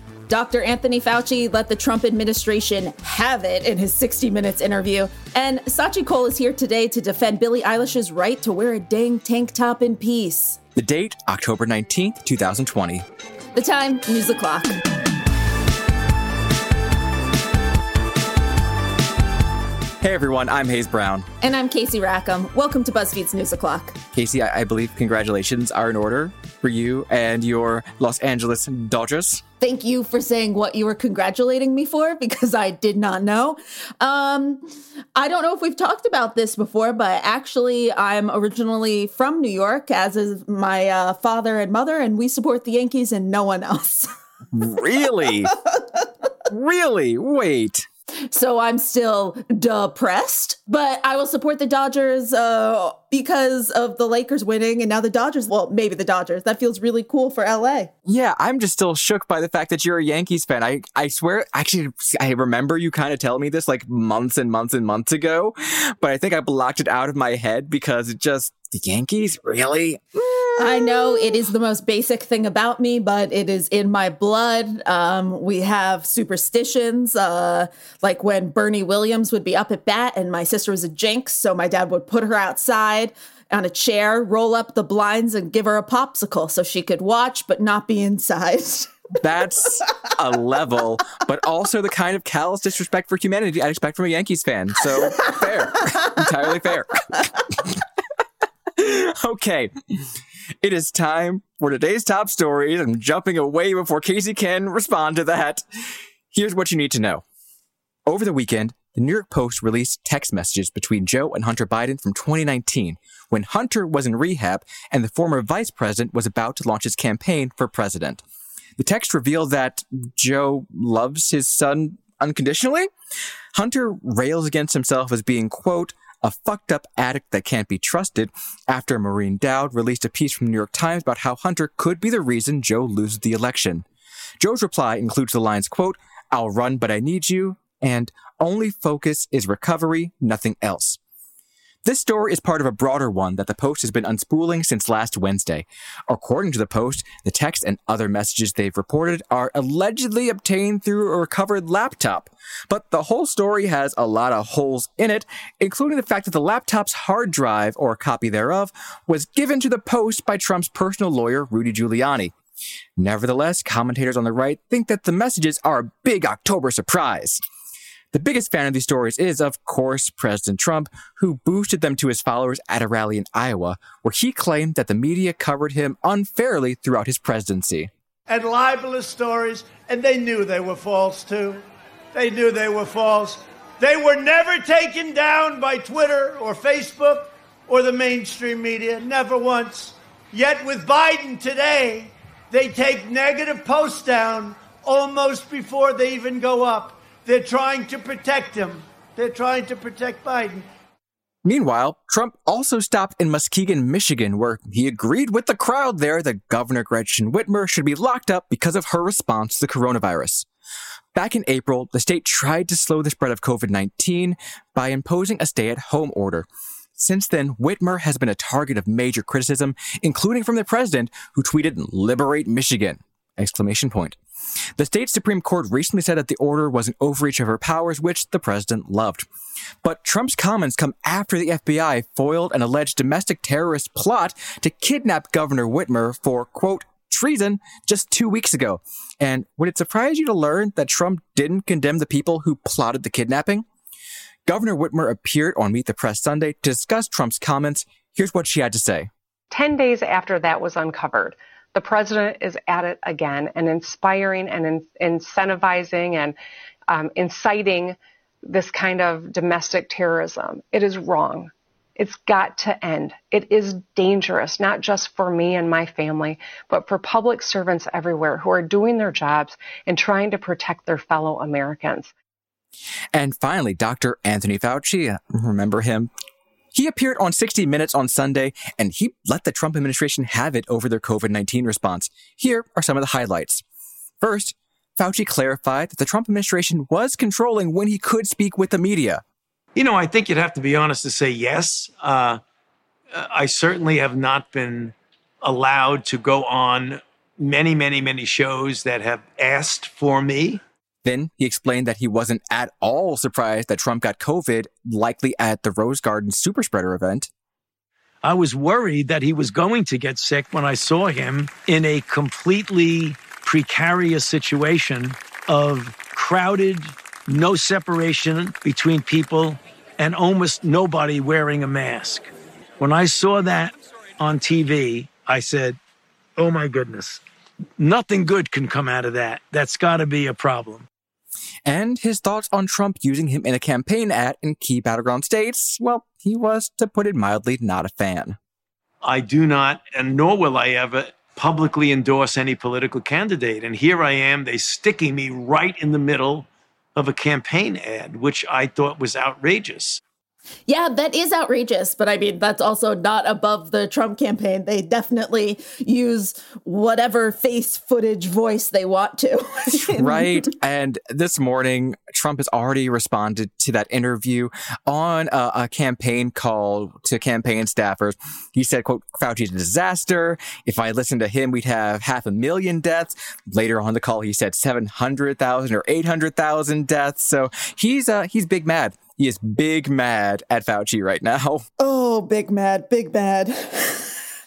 Dr. Anthony Fauci let the Trump administration have it in his 60 Minutes interview. And Scaachi Cole is here today to defend Billie Eilish's right to wear a dang tank top in peace. The date, October 19th, 2020. The time, news the Hey everyone, I'm Hayes Brown. And I'm Casey Rackham. Welcome to BuzzFeed's News O'Clock. Casey, I, I believe congratulations are in order for you and your Los Angeles Dodgers. Thank you for saying what you were congratulating me for because I did not know. Um, I don't know if we've talked about this before, but actually, I'm originally from New York, as is my uh, father and mother, and we support the Yankees and no one else. really? really? Wait. So I'm still depressed, but I will support the Dodgers uh, because of the Lakers winning and now the Dodgers. Well, maybe the Dodgers. That feels really cool for LA. Yeah, I'm just still shook by the fact that you're a Yankees fan. I, I swear, actually, I remember you kind of telling me this like months and months and months ago, but I think I blocked it out of my head because it just, the Yankees? Really? I know it is the most basic thing about me, but it is in my blood. Um, we have superstitions, uh, like when Bernie Williams would be up at bat and my sister was a jinx, so my dad would put her outside on a chair, roll up the blinds, and give her a popsicle so she could watch but not be inside. That's a level, but also the kind of callous disrespect for humanity I'd expect from a Yankees fan. So fair, entirely fair. okay. It is time for today's top stories. I'm jumping away before Casey can respond to that. Here's what you need to know. Over the weekend, the New York Post released text messages between Joe and Hunter Biden from 2019 when Hunter was in rehab and the former vice president was about to launch his campaign for president. The text revealed that Joe loves his son unconditionally. Hunter rails against himself as being, quote, a fucked up addict that can't be trusted after Maureen Dowd released a piece from the New York Times about how Hunter could be the reason Joe loses the election. Joe's reply includes the lines, quote, I'll run, but I need you, and only focus is recovery, nothing else. This story is part of a broader one that the Post has been unspooling since last Wednesday. According to the Post, the text and other messages they've reported are allegedly obtained through a recovered laptop. But the whole story has a lot of holes in it, including the fact that the laptop's hard drive, or a copy thereof, was given to the Post by Trump's personal lawyer, Rudy Giuliani. Nevertheless, commentators on the right think that the messages are a big October surprise. The biggest fan of these stories is, of course, President Trump, who boosted them to his followers at a rally in Iowa, where he claimed that the media covered him unfairly throughout his presidency. And libelous stories, and they knew they were false too. They knew they were false. They were never taken down by Twitter or Facebook or the mainstream media, never once. Yet with Biden today, they take negative posts down almost before they even go up. They're trying to protect him. They're trying to protect Biden. Meanwhile, Trump also stopped in Muskegon, Michigan, where he agreed with the crowd there that Governor Gretchen Whitmer should be locked up because of her response to the coronavirus. Back in April, the state tried to slow the spread of COVID 19 by imposing a stay at home order. Since then, Whitmer has been a target of major criticism, including from the president, who tweeted, Liberate Michigan! Exclamation point. The state Supreme Court recently said that the order was an overreach of her powers, which the president loved. But Trump's comments come after the FBI foiled an alleged domestic terrorist plot to kidnap Governor Whitmer for, quote, treason just two weeks ago. And would it surprise you to learn that Trump didn't condemn the people who plotted the kidnapping? Governor Whitmer appeared on Meet the Press Sunday to discuss Trump's comments. Here's what she had to say. 10 days after that was uncovered, the president is at it again and inspiring and in, incentivizing and um, inciting this kind of domestic terrorism. It is wrong. It's got to end. It is dangerous, not just for me and my family, but for public servants everywhere who are doing their jobs and trying to protect their fellow Americans. And finally, Dr. Anthony Fauci, remember him he appeared on 60 Minutes on Sunday and he let the Trump administration have it over their COVID 19 response. Here are some of the highlights. First, Fauci clarified that the Trump administration was controlling when he could speak with the media. You know, I think you'd have to be honest to say yes. Uh, I certainly have not been allowed to go on many, many, many shows that have asked for me. Then he explained that he wasn't at all surprised that Trump got COVID, likely at the Rose Garden super spreader event. I was worried that he was going to get sick when I saw him in a completely precarious situation of crowded, no separation between people, and almost nobody wearing a mask. When I saw that on TV, I said, Oh my goodness, nothing good can come out of that. That's got to be a problem. And his thoughts on Trump using him in a campaign ad in key battleground states, well, he was, to put it mildly, not a fan. I do not, and nor will I ever publicly endorse any political candidate. And here I am, they sticking me right in the middle of a campaign ad, which I thought was outrageous. Yeah, that is outrageous, but I mean, that's also not above the Trump campaign. They definitely use whatever face footage voice they want to. right. And this morning, Trump has already responded to that interview on a, a, campaign call to campaign staffers. He said, quote, Fauci's a disaster. If I listened to him, we'd have half a million deaths. Later on the call, he said 700,000 or 800,000 deaths. So he's, uh, he's big mad. He is big mad at Fauci right now. Oh, big mad, big mad.